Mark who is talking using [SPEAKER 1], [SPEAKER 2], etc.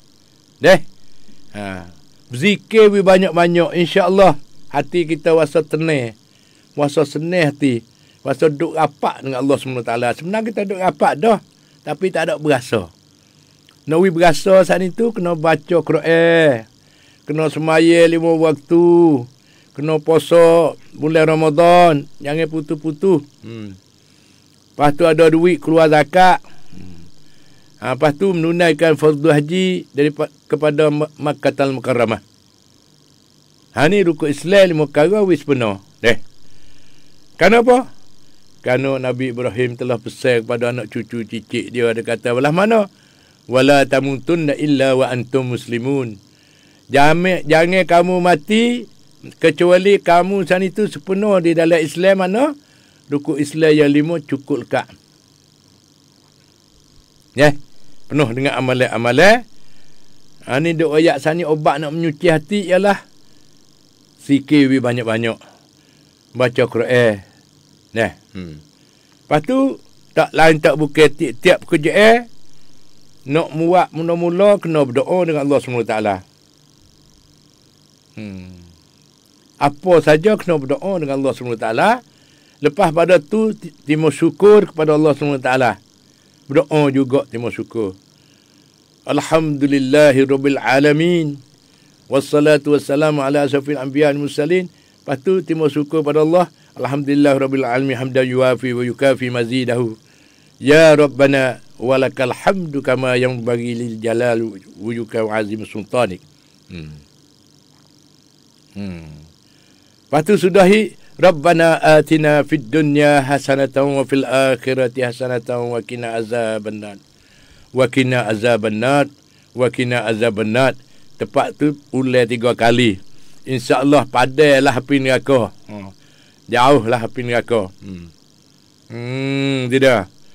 [SPEAKER 1] Deh. Ha. Berzikir banyak-banyak. InsyaAllah hati kita wasa tenang. Wasa senang hati. Masa duduk rapat dengan Allah SWT. Sebenarnya kita duduk rapat dah. Tapi tak ada berasa. Nawi berasa saat itu kena baca Quran. Kena semaya lima waktu. Kena puasa bulan Ramadan. Jangan putus-putus. Hmm. Lepas tu ada duit keluar zakat. Ha, lepas tu menunaikan fardu haji dari kepada Makkatal Mukarramah. Ha ni rukuk Islam lima kara wis penuh. Deh. Kenapa? Kerana Nabi Ibrahim telah pesan kepada anak cucu cicit dia. Dia kata, belah mana? Wala tamutunna illa wa antum muslimun. Jangan, jangan kamu mati kecuali kamu sana itu sepenuh di dalam Islam mana? Rukuk Islam yang lima cukup lekat. Ya, penuh dengan amalan-amalan. Ha, ni duk ayat sana obat nak menyuci hati ialah sikir banyak-banyak. Baca Quran. Nah. Hmm. Lepas tu tak lain tak bukan tiap-tiap kerjaan nak muat mula-mula kena berdoa dengan Allah SWT. Hmm. Apa saja kena berdoa dengan Allah SWT. Lepas pada tu timur syukur kepada Allah SWT. Berdoa juga timur syukur. Alhamdulillahirrabbilalamin. Wassalatu wassalamu ala asafil anbiya al-musalin. Lepas tu timur syukur kepada Allah. Alhamdulillah Rabbil Alamin hamdan yuafi wa yukafi mazidahu. Ya Rabbana walakal hamdu kama yang bagi lil jalal wujuka wa azim sultanik. Hmm. Hmm. Lepas tu sudahi Rabbana atina fid dunya hasanatan wa fil akhirati hasanatan wa qina azaban nar. Wa qina azaban nar. Wa qina azaban nar. Tepat tu ulai tiga kali. InsyaAllah padailah api neraka. Hmm. Jauh lah api neraka. Hmm. Hmm, tidak.